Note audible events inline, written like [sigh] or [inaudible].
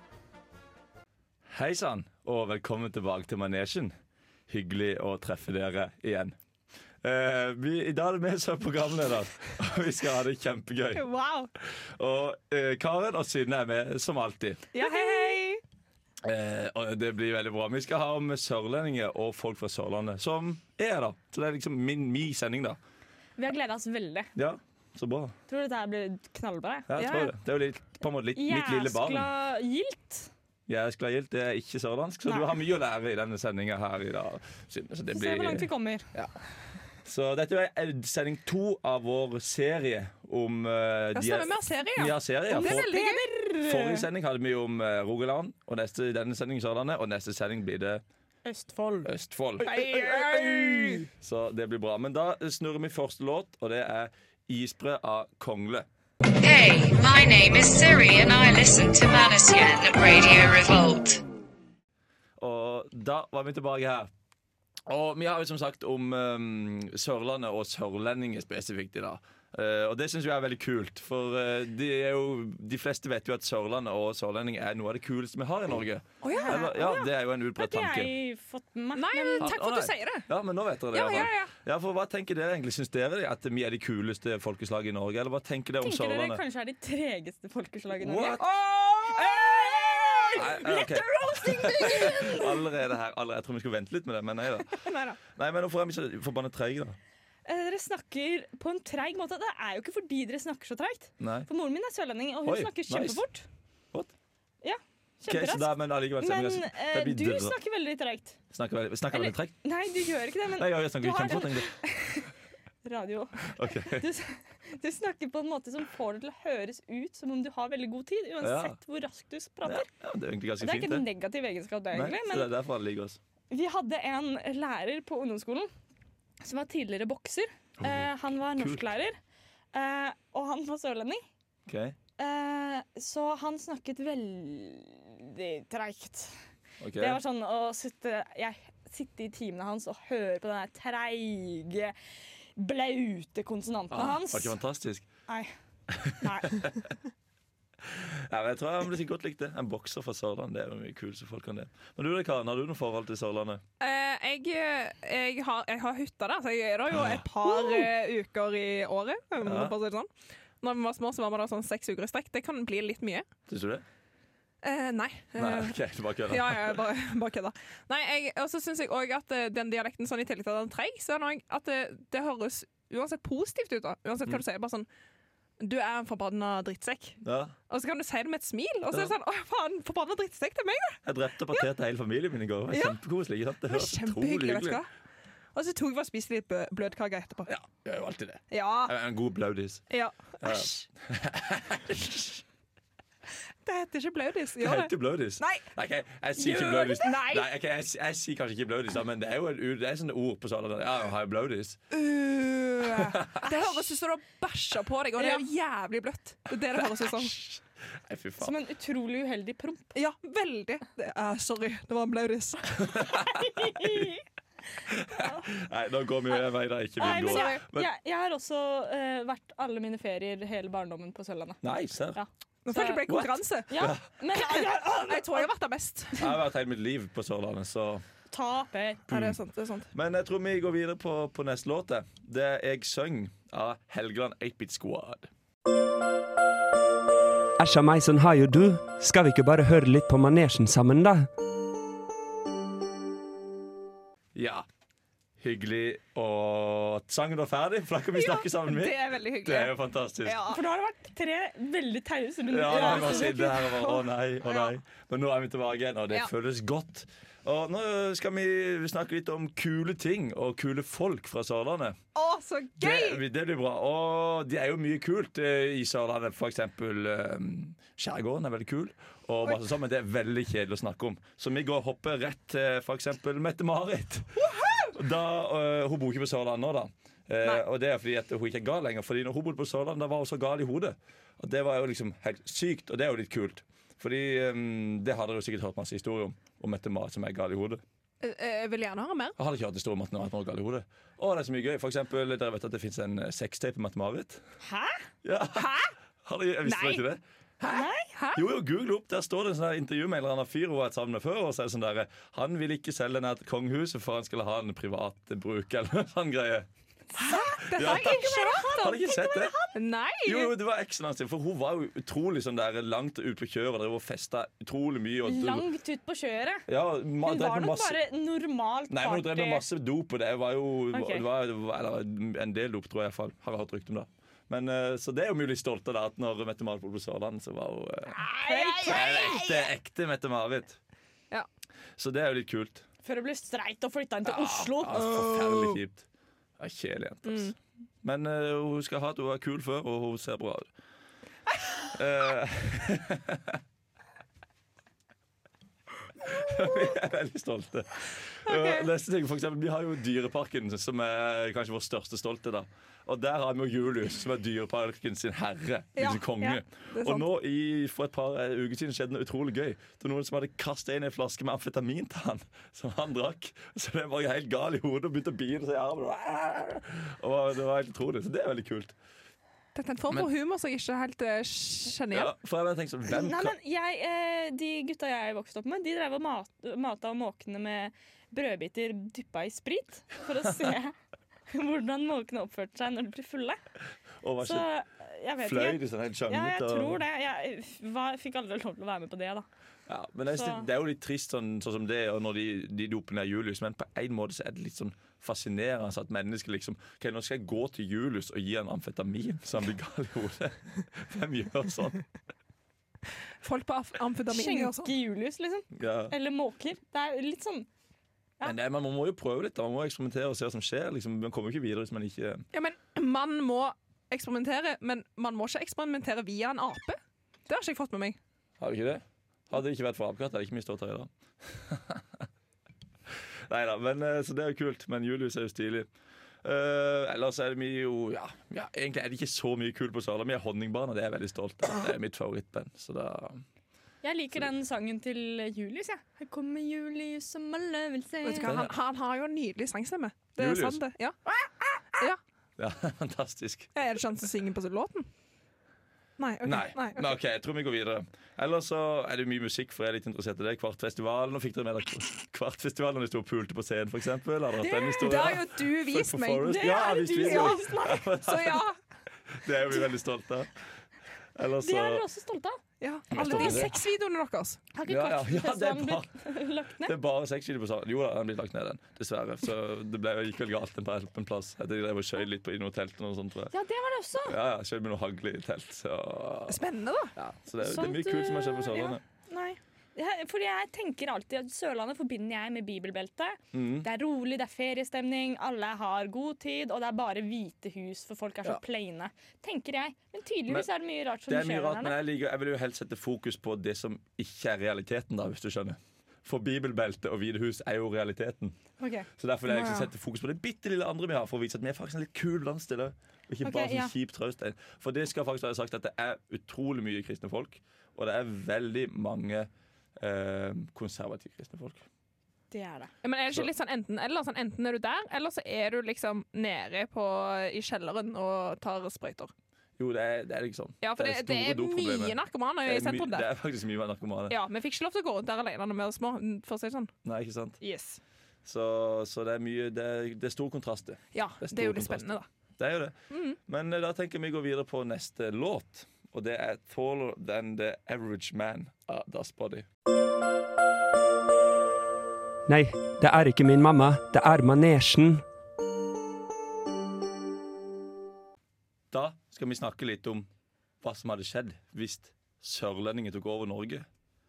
Hei sann, og velkommen tilbake til Manesjen. Hyggelig å treffe dere igjen. Eh, vi, I dag er det vi som er programleder, og vi skal ha det kjempegøy. Wow. Og eh, Karen og Synne er med, som alltid. Ja, hei, hei. Eh, og det blir veldig bra. Vi skal ha med sørlendinger og folk fra Sørlandet, som er her, da. Så det er liksom min, min sending, da. Vi har gleda oss veldig. Ja, så bra. Tror dette her blir knallbra. Ja, jeg tror det. Det er jo litt, på en måte litt mitt lille barn. gildt. Jæskla Gilt det er ikke sørlandsk, så Nei. du har mye å lære i denne sendinga her i dag. Synne, Så, det blir... kommer. så dette er sending to av vår serie om uh, serie. Ja, serier. Det er For, veldig gøy. forrige sending hadde vi om eh, Rogaland, og neste, denne sendingen Sørlandet, og neste sending blir det Østfold. Østfold. Hei, Så det blir bra. Men da snurrer vi første låt, og det er 'Isbre' av Kongle. Hey, my name is Siri and I listen to Manasian Radio Revolt. Og da var vi tilbake her. Og vi har jo som sagt om um, Sørlandet og sørlendinger spesifikt i dag. Eh, og det syns jeg er veldig kult, for eh, de, er jo, de fleste vet jo at Sørlandet og sørlendinger er noe av det kuleste vi har i Norge. Eller, ja, det er jo en utbredt tanke. Ah, fått med Nei, men takk for at du sier det. Ja, men nå vet dere det. Ja, i hvert fall. ja, ja, for Hva tenker dere egentlig? Syns dere at vi er de kuleste folkeslaget i Norge? Eller hva tenker dere om Sørlandet? kanskje er de tregeste folkeslagene What? Nei, eh, ok. Allerede her. Allerede. Jeg tror vi skulle vente litt med det, men [laughs] nei da. Nei, men Hvorfor er vi så forbanna treige, sånn da? Eh, Dere snakker på en treig måte. Det er jo ikke fordi dere snakker så treigt. Nei. For moren min er sørlending, og hun Oi, snakker nice. kjempefort. What? Ja, Ok, så kjemperaskt. da, men allikevel Men stemmer eh, du snakker veldig tregt. Snakker veldig, snakker Eller- veldig tregt? Nei, du gjør ikke det, men Nei, jeg snakker du har kjempefort. den- egentlig. radio Ok. [laughs] du, s- du snakker på en måte som får det til å høres ut som om du har veldig god tid, uansett hvor raskt du prater. Ja, det er Og egentlig det ganske er fint, ikke en det. negativ egenskap, det, Nei, egentlig. så det Men er derfor han liker oss. vi hadde en lærer på ungdomsskolen som var tidligere bokser. Eh, han var kult. norsklærer, eh, og han var sørlending. Ok, Eh, så han snakket veldig treigt. ok. Det var sånn å sitte, jeg, sitte i timene hans og høre på den der treige, blaute konsonanten Ah, hans. var ikke fantastisk? Nei. Nei. Ja, men jeg tror han ble sikkert godt likt det. En bokser fra Sørlandet. Det er jo mye kuleste folk kan det. Men du da, Karen, har du noe forhold til Sørlandet? Eh, jeg, eh, jeg, har, jeg har hytta der, så jeg er der jo et par eh, uker i året. om Ah. Ja. man får si det sånn. Når vi var små, så var vi der sånn seks uker i strekk. Det kan bli litt mye. Syns du det? Eh, nei. Nei, Eh, ok, du bare kødder. Ja, ja, jeg bare, [laughs] bare kødda. Nei, jeg- og så syns jeg òg at eh, den dialekten sånn i tillegg til at den er treig, så er det også at det, det høres uansett positivt ut. da. Uansett Mm. hva du sier. Bare sånn Du er en forbanna drittsekk. Ja. Og så kan du si det med et smil, og så er det sånn Å, faen, forbanna drittsekk, det er meg, det! Jeg drepte og parterte hele familien min i går. Det var Ja. Kjempekoselig. ikke sant? Det det var høres utrolig kjempehyggelig, vet du hyggelig hva. Og så tok vi og spiste litt bø- bløtkake etterpå. Ja, gjør jo alltid det. Ja. En god blaudis. ja. Ja. Æsj. [laughs] Det heter ikke blaudis. Det Gjør det? heter blaudis. Nei. Ok, jeg sier ikke Gjør blaudis. det? Nei, Nei. ok, jeg, s- jeg sier kanskje ikke blaudis, da, men det er jo et, u- det er sånne ord på Sørlandet. Ja, jeg har jo blaudis. Øh. Det høres ut som du har bæsja på deg, og det er jo jævlig bløtt. Det er det det høres ut som. Nei, fy faen. Som en utrolig uheldig [laughs] promp. Ja, veldig. Det, eh, sorry, det var en blaudis. Nei, nå går vi jo en vei der ikke Nei, vi men går. jeg, Men- jeg, jeg har også eh, vært alle mine ferier hele barndommen på Sørlandet. Nei, serr. Ja. Nå følte jeg ble konkurranse. Ja, men Jeg tror jeg har vært der best. Jeg har vært hele mitt liv på Sørlandet, så taper. Ja, det er sant. det er sant. Men jeg tror vi går videre på, på neste låt. jeg. Det er 'Jeg søng' av Helgeland 8-Bit Squad. Æsja meg, sånn har jo du. Skal vi ikke bare høre litt på manesjen sammen, da? Ja. Hyggelig. Og sangen var ferdig, for da kan vi snakke sammen Det med. er veldig Det er jo hyggelig. fantastisk. Ja. For nå har det vært tre veldig tause runder. Ja, da har vi bare sittet her og bare Å nei, å Ja. nei. Men nå er vi tilbake igjen, og det Ja. føles godt. Og nå skal vi snakke litt om kule ting og kule folk fra Sørlandet. Å, så Det, gøy! det blir bra. Og det er jo mye kult eh, i Sørlandet. For eksempel eh, skjærgården er veldig kul, og masse sånn, men det er veldig kjedelig å snakke om. Så vi går og hopper rett til for eksempel Mette-Marit. da, øh, hun bor ikke på Sørlandet nå, da. Eh, Nei. og det er fordi at hun ikke er gal lenger. Fordi når hun bodde på Sørlandet, da var hun så gal i hodet. Og det var jo liksom helt sykt, og det er jo litt kult. Fordi ehm, det har dere jo sikkert hørt masse historier om. Om Mette Marit som er gal i hodet. Eh, eh, Jeg vil gjerne høre mer. Jeg hadde ikke hørt historien om at Mette Marit var gal i hodet. Å, det er så mye gøy. For eksempel, dere vet at det fins en eh, sextape med Mette Marit? Hæ? Ja. Hæ? Har dere, visste dere Nei. ikke det? Jo, jo, google opp. Der står det en sånn her intervju med en eller annen fyr hun har vært sammen med før. Og så er det sånn der, Han vil ikke selge den her til kongehuset, for han skulle ha den privat bruk. Eller en sånn greie. Dette Ja. har jeg ikke hørt Har dere om. ikke sett det? Nei! Jo, jo, det var eksen hans. For hun var jo utrolig sånn der langt ut på kjøret og drev og festa utrolig mye. Og, Langt ut på kjøret. ja, ma, Hun drev var med nok masse, bare normalt Nei, men hun drev med party. masse dop, og det var jo Ok. det var, det var, Eller en del dop, tror jeg iallfall. Har jeg hørt rykte om det. Men, eh, så det er jo mulig stolt av det at når Mette-Marit bodde på Sørlandet, så var hun eh, Fake. Nei, det er ekte, ekte Mette-Marit. Ja. Så det er jo litt kult. Før hun ble streit og flytta inn til Oslo. Ja, altså. forferdelig kjipt. Ja, Kjedelig jente, altså. Mm. Men eh, hun skal ha at hun var kul før, og hun ser bra [laughs] ut. Eh, [laughs] Vi er veldig stolte. Og Neste ting, for eksempel, Vi har jo Dyreparken, som er kanskje vår største stolte. da Og der har vi jo Julius, som er Dyreparken sin herre. Ja, sin konge. ja, det er og sant. nå i, for et par eh, uker siden skjedde noe utrolig gøy. Det var Noen som hadde kastet inn en flaske med amfetamin til han, [laughs] som han drakk. Så det var jo helt gal i hodet og begynte å bite seg i armen. Og det var helt utrolig. Så det er veldig kult. Dette er en form for humor som jeg ikke helt eh, kjenner Ja, igjen. for jeg bare tenkte sånn, hvem Nei, kan... men jeg, eh, De gutta jeg vokste opp med, de drev og mat, mata måkene med brødbiter dyppa i sprit. For å se [laughs] hvordan måkene oppførte seg når de ble fulle. Og var Så eh, ikke jeg vet fløy ikke. de sånn helt Ja, skjønnet, jeg og- tror det. Jeg f- var, fikk aldri lov til å være med på det, da. Ja, men det, er, Så- det er jo litt trist sånn, sånn som det er, og når de, de doper ned Julius, men på en måte så er det litt sånn fascinerende at mennesker liksom Ok, nå skal jeg gå til Julius og gi han amfetamin, så han blir gal i hodet. [laughs] Hvem gjør sånn? Folk på af- amfetamin gjør sånn. Skjenke Julius, liksom. Ja. Eller måker. Det er litt sånn Men det, er- man må jo prøve litt, da. man må eksperimentere og se hva som skjer. Liksom. Man kommer jo ikke videre hvis man ikke Ja, men man må eksperimentere, men man må ikke eksperimentere via en ape. Det har ikke jeg fått med meg. Har du ikke det? Hadde det ikke vært for apekatt, hadde det ikke mye stått her i dag. [laughs] Nei da, men eh, så det er jo kult. Men Julius er jo stilig. Eh, ellers er det mye jo ja, ja, Egentlig er det ikke så mye kult på Sørlandet. Vi er Honningbarna, det er jeg veldig stolt av. Det er mitt favorittband. Så da Jeg liker den sangen til Julius, jeg. Her kommer Julius som alløvelse. Vet du hva? Han, han har jo en nydelig sangstemme. Det er Julius? sant, det. Ja. ja, [laughs] fantastisk. Ja, Er det ikke han som synger på låten? Nei. ok. Nei. Nei, ok. Men OK, jeg tror vi går videre. Ellers så er det mye musikk, for jeg er litt interessert i det. Kvartfestivalen. Nå fikk dere med dere Kvartfestivalen da de sto og pulte på scenen, f.eks. Har dere hatt den Det har historien? jo du vist meg. Det ja, er det visst, du visst. som har Så ja. Det er vi veldig stolte av. Ellers Det så er dere også stolte av. ja. Alle de sexvideoene deres. Har ikke Ja, ja, ja, det er Kvartfestivalen blitt [laughs] lagt ned? Det er bare sexskyld på salen. Jo da, den blir lagt ned, den. Dessverre. Så det ble, gikk vel galt en, par- en plass. Jeg drev og skjøt litt på i noen telt og noe sånt, tror jeg. Ja, det var det også. Ja, ja, skjøt med noe hagle i telt. Så, Spennende, da. ja. så det, er- det er Sånt, mye kult som har skjedd på eh, ja. Sørlandet. Nei. Jeg, fordi jeg tenker alltid at Sørlandet forbinder jeg med bibelbeltet. Mm. Det er rolig, det er feriestemning, alle har god tid, og det er bare hvite hus, for folk er så Ja. plaine. Tenker jeg. Men tydeligvis er det mye rart som Det er mye skjer rart, der men nede. jeg, liker, jeg vil jo helst sette fokus på det som ikke er realiteten, da, hvis du skjønner. For bibelbelte og hvite hus er jo realiteten. Ok. Så derfor vil jeg Ja, liksom ja. sette fokus på det bitte lille andre vi har, for å vise at vi er faktisk en litt kul landsdel. også. Og ikke Ok, bare sånn ja. kjip traustein. For det skal faktisk være sagt at det er utrolig mye kristne folk, og det er veldig mange eh, konservative kristne folk. Det er det. Men er det ikke litt sånn enten eller? Sånn, enten er du der, eller så er du liksom nede på, i kjelleren og tar sprøyter. Jo, det er, det er liksom Ja, for det, det er, doproblemer. mye narkomane Det i er my- sentrum Det der. er faktisk mye narkomane. Ja, Vi fikk ikke lov til å gå rundt der alene når vi var små. for å si det sånn. Nei, ikke sant? Yes. Så, så det er mye Det er, det er stor kontrast, det. Ja, Det er Det er jo stor kontrast. litt spennende, da. Det er jo det. Men eh, da tenker jeg vi går videre på neste låt. Og det er 'Taller Than The Average Man' av Das Body. Nei, det er ikke min mamma. Det er manesjen. Da skal vi snakke litt om hva som hadde skjedd hvis sørlendinger tok over Norge.